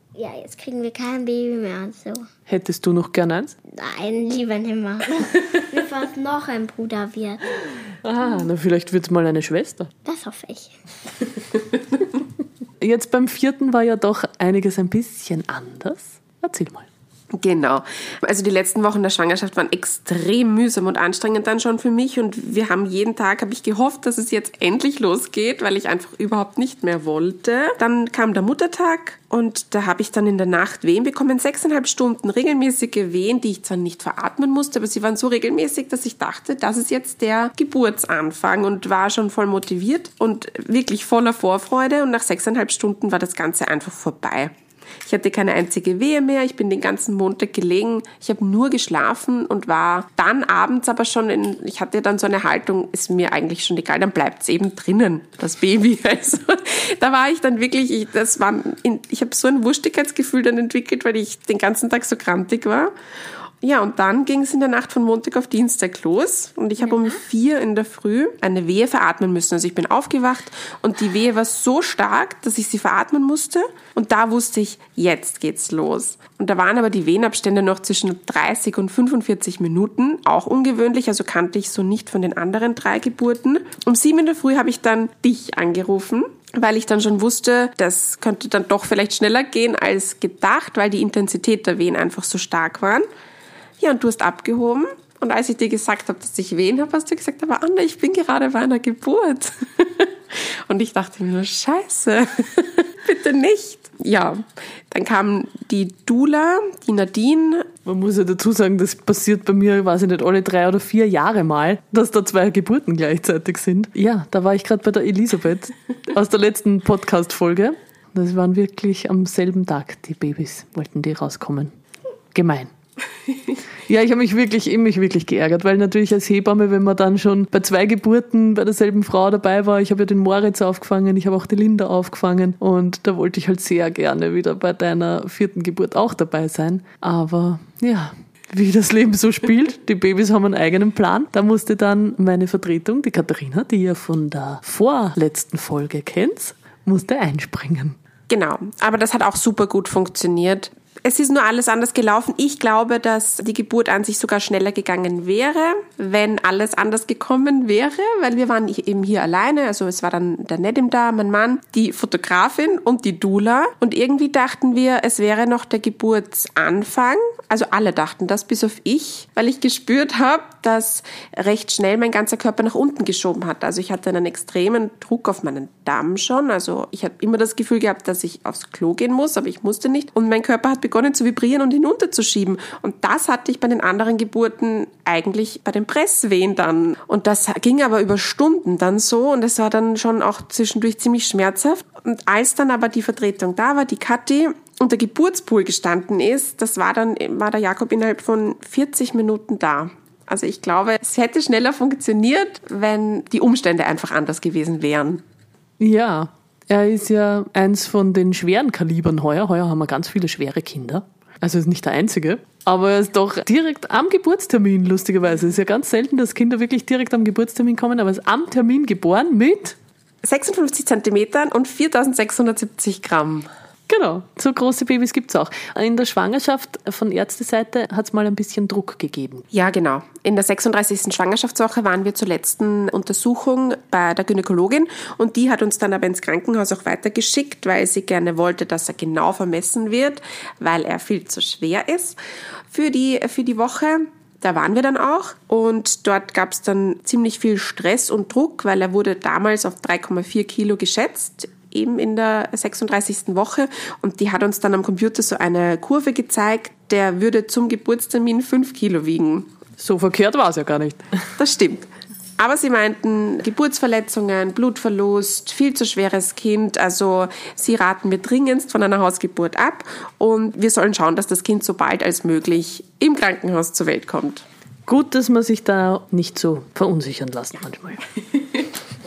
Ja, jetzt kriegen wir kein Baby mehr und so. Hättest du noch gern eins? Nein, lieber nimmer. Bevor es noch ein Bruder wird. Ah, na vielleicht wird es mal eine Schwester. Das hoffe ich. Jetzt beim vierten war ja doch einiges ein bisschen anders. Erzähl mal. Genau. Also die letzten Wochen der Schwangerschaft waren extrem mühsam und anstrengend dann schon für mich und wir haben jeden Tag, habe ich gehofft, dass es jetzt endlich losgeht, weil ich einfach überhaupt nicht mehr wollte. Dann kam der Muttertag und da habe ich dann in der Nacht Wehen bekommen, sechseinhalb Stunden regelmäßige Wehen, die ich zwar nicht veratmen musste, aber sie waren so regelmäßig, dass ich dachte, das ist jetzt der Geburtsanfang und war schon voll motiviert und wirklich voller Vorfreude und nach sechseinhalb Stunden war das Ganze einfach vorbei. Ich hatte keine einzige Wehe mehr. Ich bin den ganzen Montag gelegen. Ich habe nur geschlafen und war dann abends aber schon in. Ich hatte dann so eine Haltung, ist mir eigentlich schon egal, dann bleibt es eben drinnen, das Baby. Also da war ich dann wirklich, ich, das war, in, ich habe so ein Wurstigkeitsgefühl dann entwickelt, weil ich den ganzen Tag so krantig war. Ja, und dann ging es in der Nacht von Montag auf Dienstag los und ich habe um vier in der Früh eine Wehe veratmen müssen. Also ich bin aufgewacht und die Wehe war so stark, dass ich sie veratmen musste und da wusste ich, jetzt geht's los. Und da waren aber die Wehenabstände noch zwischen 30 und 45 Minuten, auch ungewöhnlich, also kannte ich so nicht von den anderen drei Geburten. Um sieben in der Früh habe ich dann dich angerufen weil ich dann schon wusste, das könnte dann doch vielleicht schneller gehen als gedacht, weil die Intensität der Wehen einfach so stark waren. Ja, und du hast abgehoben. Und als ich dir gesagt habe, dass ich wehen habe, hast du gesagt, aber Anna, ich bin gerade bei einer Geburt. und ich dachte mir nur, scheiße, bitte nicht. Ja, dann kam die Dula, die Nadine. Man muss ja dazu sagen, das passiert bei mir, weiß ich nicht, alle drei oder vier Jahre mal, dass da zwei Geburten gleichzeitig sind. Ja, da war ich gerade bei der Elisabeth aus der letzten Podcast-Folge. Das waren wirklich am selben Tag die Babys, wollten die rauskommen. Gemein. Ja, ich habe mich wirklich, ich hab mich wirklich geärgert, weil natürlich als Hebamme, wenn man dann schon bei zwei Geburten bei derselben Frau dabei war, ich habe ja den Moritz aufgefangen, ich habe auch die Linda aufgefangen und da wollte ich halt sehr gerne wieder bei deiner vierten Geburt auch dabei sein. Aber ja, wie das Leben so spielt, die Babys haben einen eigenen Plan. Da musste dann meine Vertretung, die Katharina, die ihr von der vorletzten Folge kennt, musste einspringen. Genau, aber das hat auch super gut funktioniert. Es ist nur alles anders gelaufen. Ich glaube, dass die Geburt an sich sogar schneller gegangen wäre, wenn alles anders gekommen wäre, weil wir waren eben hier alleine. Also es war dann der Nedim da, mein Mann, die Fotografin und die Dula. Und irgendwie dachten wir, es wäre noch der Geburtsanfang. Also alle dachten das, bis auf ich, weil ich gespürt habe, dass recht schnell mein ganzer Körper nach unten geschoben hat. Also ich hatte einen extremen Druck auf meinen Damm schon. Also ich habe immer das Gefühl gehabt, dass ich aufs Klo gehen muss, aber ich musste nicht. Und mein Körper hat begonnen zu vibrieren und hinunterzuschieben. Und das hatte ich bei den anderen Geburten eigentlich bei den Presswehen dann. Und das ging aber über Stunden dann so und es war dann schon auch zwischendurch ziemlich schmerzhaft. Und als dann aber die Vertretung da war, die Kathi, und der Geburtspool gestanden ist, das war dann, war der Jakob innerhalb von 40 Minuten da. Also ich glaube, es hätte schneller funktioniert, wenn die Umstände einfach anders gewesen wären. Ja, er ist ja eins von den schweren Kalibern heuer. Heuer haben wir ganz viele schwere Kinder. Also ist nicht der einzige. Aber er ist doch direkt am Geburtstermin, lustigerweise. Es ist ja ganz selten, dass Kinder wirklich direkt am Geburtstermin kommen, aber er ist am Termin geboren mit. 56 Zentimetern und 4670 Gramm. Genau, so große Babys gibt's auch. In der Schwangerschaft von Ärzteseite hat's mal ein bisschen Druck gegeben. Ja, genau. In der 36. Schwangerschaftswoche waren wir zur letzten Untersuchung bei der Gynäkologin und die hat uns dann aber ins Krankenhaus auch weitergeschickt, weil sie gerne wollte, dass er genau vermessen wird, weil er viel zu schwer ist für die, für die Woche. Da waren wir dann auch und dort gab es dann ziemlich viel Stress und Druck, weil er wurde damals auf 3,4 Kilo geschätzt eben in der 36. Woche und die hat uns dann am Computer so eine Kurve gezeigt, der würde zum Geburtstermin 5 Kilo wiegen. So verkehrt war es ja gar nicht. Das stimmt. Aber sie meinten Geburtsverletzungen, Blutverlust, viel zu schweres Kind. Also sie raten mir dringendst von einer Hausgeburt ab und wir sollen schauen, dass das Kind so bald als möglich im Krankenhaus zur Welt kommt. Gut, dass man sich da nicht so verunsichern lässt manchmal.